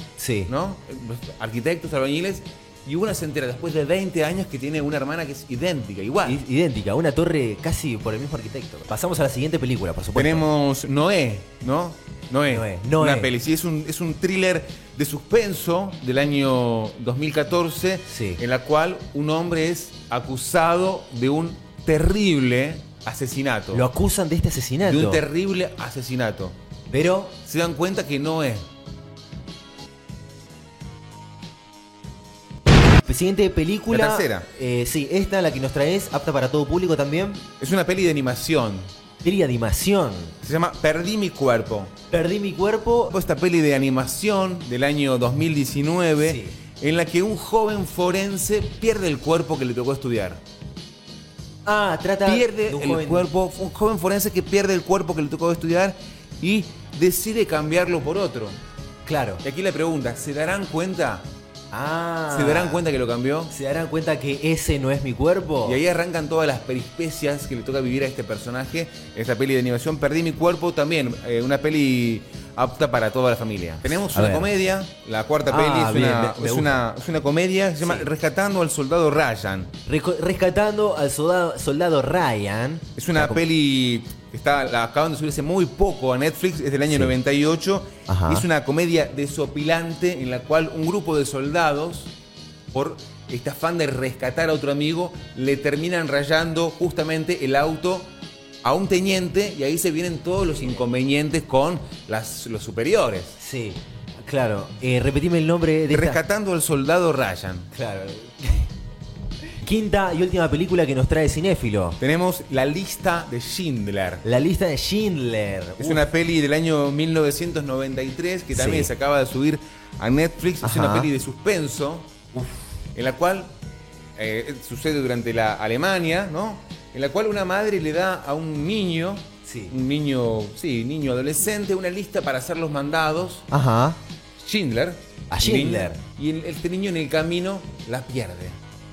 Sí. ¿no? Los Arquitectos, albañiles, y una se entera después de 20 años que tiene una hermana que es idéntica, igual. I- idéntica, una torre casi por el mismo arquitecto. Pasamos a la siguiente película, por supuesto. Tenemos Noé, ¿no? Noé. Noé, Noé. Una peli. Sí, es un, es un thriller de suspenso del año 2014, Sí. en la cual un hombre es acusado de un terrible asesinato. Lo acusan de este asesinato. de un terrible asesinato. Pero Se dan cuenta que Noé. Siguiente película. La tercera. Eh, sí, esta, la que nos traes, apta para todo público también. Es una peli de animación. Peli de animación. Se llama Perdí mi cuerpo. Perdí mi cuerpo. Esta peli de animación del año 2019, Sí. en la que un joven forense pierde el cuerpo que le tocó estudiar. Ah, trata pierde de un el joven- cuerpo, un joven forense que pierde el cuerpo que le tocó estudiar y decide cambiarlo por otro. Claro. Y aquí la pregunta, ¿se darán cuenta? Ah. ¿Se darán cuenta que lo cambió? ¿Se darán cuenta que ese no es mi cuerpo? Y ahí arrancan todas las peripecias que le toca vivir a este personaje. Esta peli de animación, Perdí mi cuerpo, también eh, una peli apta para toda la familia. Tenemos A una ver. comedia, la cuarta Ah, peli es, bien, una, me- me es una- es una comedia que se llama Sí. Rescatando al Soldado Ryan. Reco- Rescatando al soldado, soldado Ryan. Es una La com- peli que está, la acaban de subir hace muy poco a Netflix, es del año Sí. 98. Ajá. y Es una comedia desopilante en la cual un grupo de soldados, por este afán de rescatar a otro amigo, le terminan rayando justamente el auto a un teniente y ahí se vienen todos los inconvenientes con las, los superiores. Sí, claro. Eh, repetime el nombre de esta- Rescatando al soldado Ryan. Claro. Quinta y última película que nos trae Cinéfilo. Tenemos la lista de Schindler. La lista de Schindler. Es Uf, una peli del año 1993 que también Sí. se acaba de subir a Netflix. Es una Ajá. peli de suspenso en la cual eh, sucede durante la Alemania, ¿no? En la cual una madre le da a un niño, Sí. un niño, sí, niño adolescente, una lista para hacer los mandados. Ajá. Schindler. A Schindler. Y el- este niño en el camino la pierde.